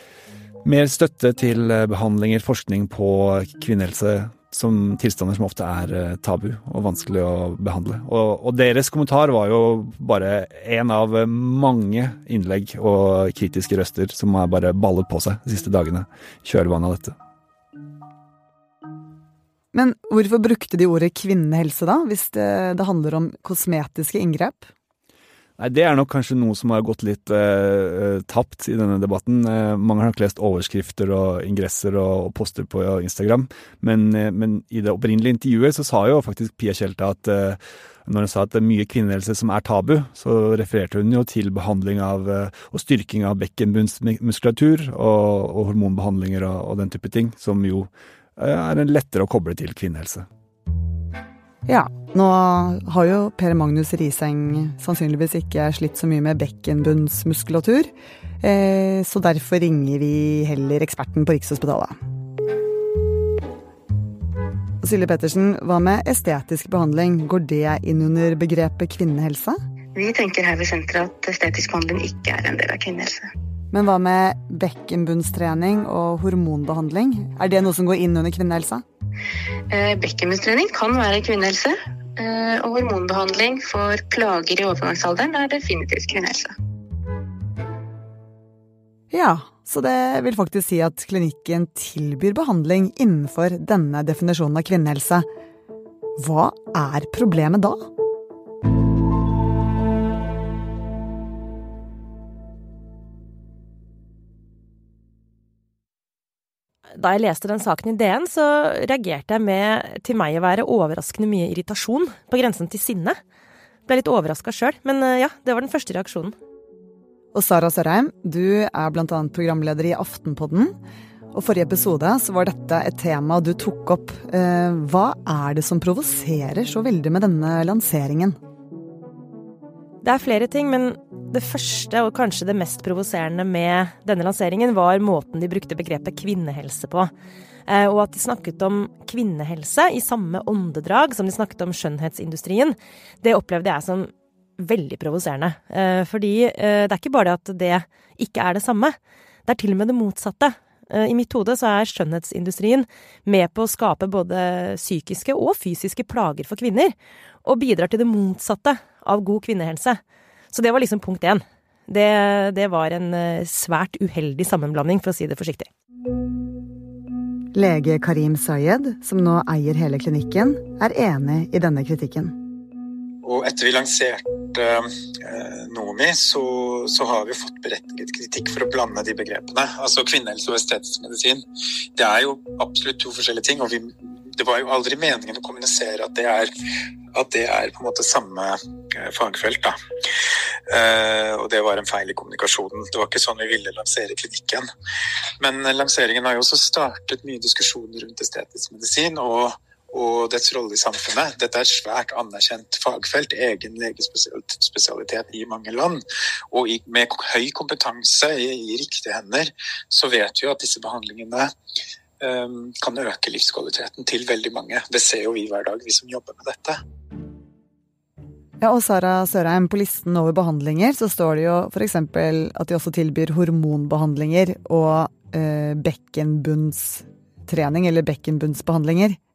Mer støtte til behandlinger, forskning på kvinnehelse som tilstander som ofte er eh, tabu og vanskelig å behandle. Og, og deres kommentar var jo bare én av mange innlegg og kritiske røster som har bare ballet på seg de siste dagene i kjølvannet av dette. Men hvorfor brukte de ordet kvinnehelse da, hvis det, det handler om kosmetiske inngrep? Nei, Det er nok kanskje noe som har gått litt eh, tapt i denne debatten. Eh, mange har nok lest overskrifter og ingresser og, og poster på Instagram, men, eh, men, i det opprinnelige intervjuet så sa jo faktisk Pia Tjelta at eh, når hun sa at det er mye kvinnehelse som er tabu, så refererte hun jo til behandling av eh, og styrking av bekkenbunnsmuskulatur og, og hormonbehandlinger og, og, den type ting, som jo eh, en lettere å koble til kvinnehelse. Ja, nå har jo Per Magnus Riseng sannsynligvis ikke slitt så mye med bekkenbunnsmuskulatur, eh, så derfor ringer vi heller eksperten på Rikshospitalet. Silje Pettersen, hva med estetisk behandling, går det inn under begrepet kvinnehelse? Vi tenker her ved senteret at estetisk behandling ikke er en del av kvinnehelse. Men hva med bekkenbunnstrening og hormonbehandling, er det noe som går inn under kvinnehelse? Eh, bekkenbunnstrening kan være kvinnehelse. Eh, og hormonbehandling for plager i overgangsalderen er definitivt kvinnehelse. Ja, så det vil faktisk si at klinikken tilbyr behandling innenfor denne definisjonen av kvinnehelse. Hva er problemet da? Da jeg leste den saken i DN, så reagerte jeg med til meg å være overraskende mye irritasjon, på grensen til sinne. Ble litt overraska sjøl, men eh, ja, det var den første reaksjonen. Og Sara Sørheim, du er annet programleder i Aftenpodden. Og forrige episode så var dette et tema du tok opp. Eh, hva er det som provoserer så veldig med denne lanseringen? Det er flere ting, men det første og kanskje det mest provoserende med denne lanseringen var måten de brukte begrepet kvinnehelse på. Eh, og at de snakket om kvinnehelse i samme åndedrag som de snakket om skjønnhetsindustrien, det opplevde jeg som veldig provoserende. Eh, fordi eh, det er ikke bare det at det ikke er det samme, det er til og med det motsatte. I mitt hode så er skjønnhetsindustrien med på å skape både psykiske og fysiske plager for kvinner, og bidrar til det motsatte av god kvinnehelse. Så det var liksom punkt én. Det, det var en eh, svært uheldig sammenblanding, for å si det forsiktig. Lege Karim Sayed, som nå eier hele klinikken, er enig i denne kritikken. Og etter vi lanserte eh, Nomi, så, så, har vi fått berettiget kritikk for å blande de begrepene. Altså kvinnehelse og estetisk medisin. Det er jo absolutt to forskjellige ting. og vi, det var jo aldri meningen å kommunisere at det er at det er på en måte samme eh, fagfelt. Da. Uh, og det var en feil i kommunikasjonen. Det var ikke sånn vi ville lansere klinikken. Men lanseringen har jo også startet mye diskusjoner rundt estetisk medisin og, og dets rolle i samfunnet. Dette er et svært anerkjent fagfelt, egen legespesialitet i mange land. Og med høy kompetanse i, i riktige hender, så vet vi jo at disse behandlingene kan øke livskvaliteten til veldig mange. Det ser jo vi hver dag, vi som jobber med dette. Ja, og Sara Sørheim, på listen over behandlinger så står det jo f.eks. at de også tilbyr hormonbehandlinger og eh, bekkenbunnstrening, eller bekkenbunnsbehandlinger.